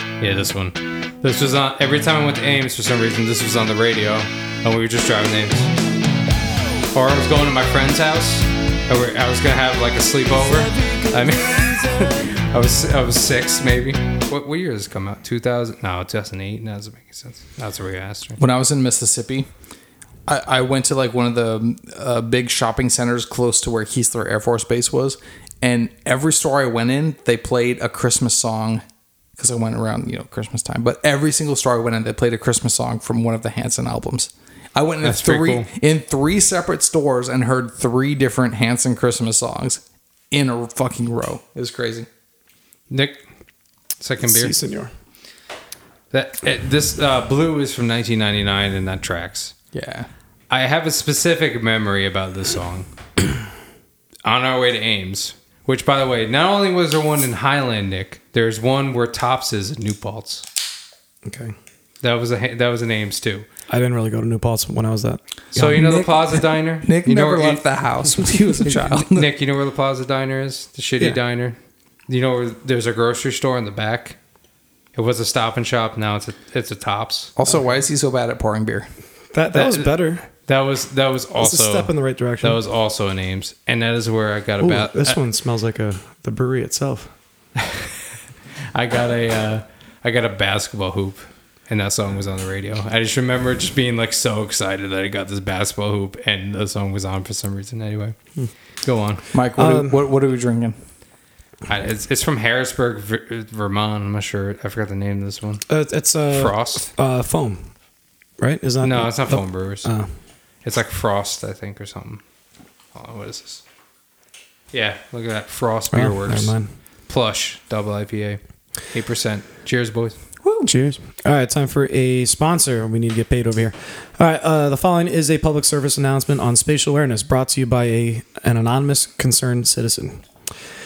Yeah, this one. This was on every time I went to Ames for some reason. This was on the radio, and we were just driving to Ames. Or I was going to my friend's house. and we- I was gonna have like a sleepover. I mean, I was I was six maybe. What, what year does it come out? 2000? No, 2008. That doesn't make any sense. That's what we asked her. when I was in Mississippi, I, I went to like one of the uh, big shopping centers close to where Keesler Air Force Base was, and every store I went in, they played a Christmas song because I went around you know Christmas time. But every single store I went in, they played a Christmas song from one of the Hanson albums. I went in That's pretty three cool. in three separate stores and heard three different Hanson Christmas songs in a fucking row. It was crazy. Nick, second beer. Si, senor. That eh, this uh, blue is from 1999, and that tracks. Yeah. I have a specific memory about this song. on our way to Ames, which, by the way, not only was there one in Highland, Nick, there's one where Tops is in New Paltz. Okay. That was a that was an Ames too. I didn't really go to New Paltz when I was that. So you know the Nick- Plaza Diner. Nick you know never where- left the house when he was a child. Nick, you know where the Plaza Diner is? The shitty Yeah. diner. You know where there's a grocery store in the back. It was a Stop and Shop. Now it's a it's a Tops. Also, why is he so bad at pouring beer? That that, That- was better. That was that was It's also a step in the right direction. that was also an Ames, and that is where I got Ooh, about this I, one smells like a the brewery itself. I got a uh, I got a basketball hoop, and that song was on the radio. I just remember just being like so excited that I got this basketball hoop, and the song was on for some reason. Anyway, Hmm. go on. Mike, what, Um, are, what, what are we drinking? I, it's, it's from Harrisburg, Ver- Vermont. I'm not sure. I forgot the name of this one. Uh, it's- it's uh, Frost. uh foam, right? Is that No, it's not the- Foam Brewers. oh. It's like Frost, I think, or something. Hold on, what is this? Yeah, look at that. Frost Oh, Beer Works. Never mind. Plush, double IPA. 8%. Cheers, boys. Cheers. All right, time for a sponsor. We need to get paid over here. All right, uh, the following is a public service announcement on spatial awareness brought to you by a, an anonymous concerned citizen.